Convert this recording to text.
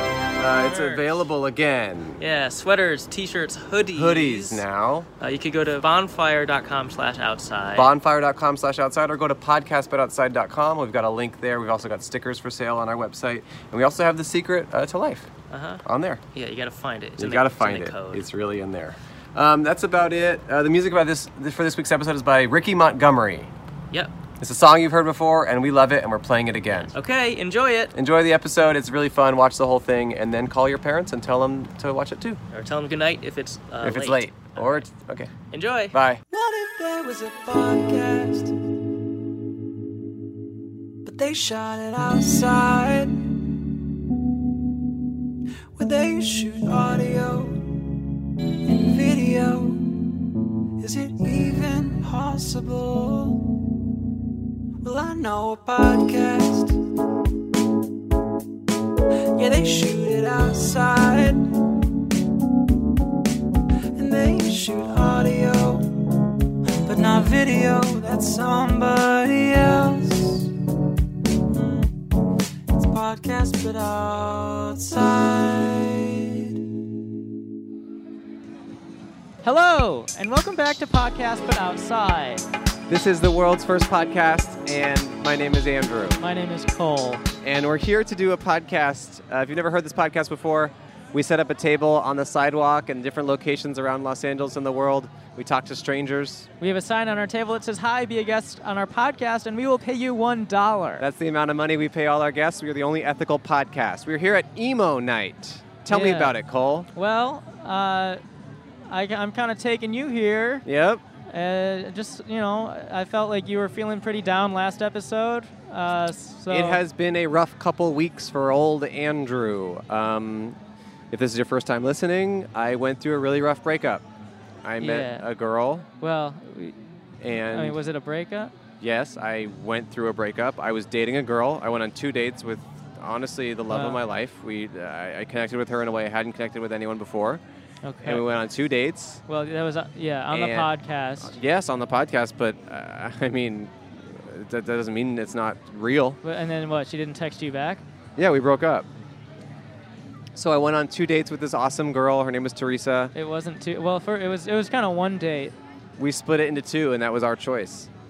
Uh, it's Merch. available again. Yeah, sweaters, t-shirts, hoodies. Hoodies now. Uh, you could go to bonfire.com slash outside. Bonfire.com slash outside or go to podcastbutoutside.com. We've got a link there. We've also got stickers for sale on our website. And we also have The Secret uh, to Life uh-huh. on there. Yeah, you gotta find it. It's you in the, gotta it's in find the it. Code. It's really in there. Um, that's about it. Uh, the music about this for this week's episode is by Ricky Montgomery. Yep. It's a song you've heard before, and we love it, and we're playing it again. Okay, enjoy it. Enjoy the episode. It's really fun. Watch the whole thing, and then call your parents and tell them to watch it too, Or tell them goodnight if it's uh, if it's late or it's okay. Enjoy. Bye. What if there was a podcast? But they shot it outside. Where they shoot audio and video. Is it even possible? Well, I know a podcast. Yeah, they shoot it outside. And they shoot audio but not video. That's somebody else. It's podcast, but outside. Hello, and welcome back to Podcast But Outside. This is the world's first podcast, and my name is Andrew. My name is Cole. and we're here to do a podcast. Uh, if you've never heard this podcast before, we set up a table on the sidewalk in different locations around Los Angeles and the world. We talk to strangers. We have a sign on our table that says, Hi, be a guest on our podcast, and we will pay you $1. That's the amount of money we pay all our guests. We are the only ethical podcast. We're here at Emo Night. Tell me Yeah. about it, Cole. well, uh, I, am kind of taking you here. Yep. Uh, just, you know, I felt like you were feeling pretty down last episode. Uh, so It has been a rough couple weeks for old Andrew. Um, if this is your first time listening, I went through a really rough breakup. I met Yeah. a girl, Well, we, and I mean, was it a breakup? Yes, I went through a breakup. I was dating a girl. I went on two dates with, honestly, the love Wow. of my life. We, I, I connected with her in a way I hadn't connected with anyone before, Okay. and we went on two dates. well, that was, uh, yeah, on the And- podcast. Yes, on the podcast, but uh, I mean, that, that doesn't mean it's not real. But- And then what? She didn't text you back? Yeah, we broke up. So I went on two dates with this awesome girl. Her name was Teresa. It wasn't too well. For it was it was kind of one date. We split it into two, and that was our choice.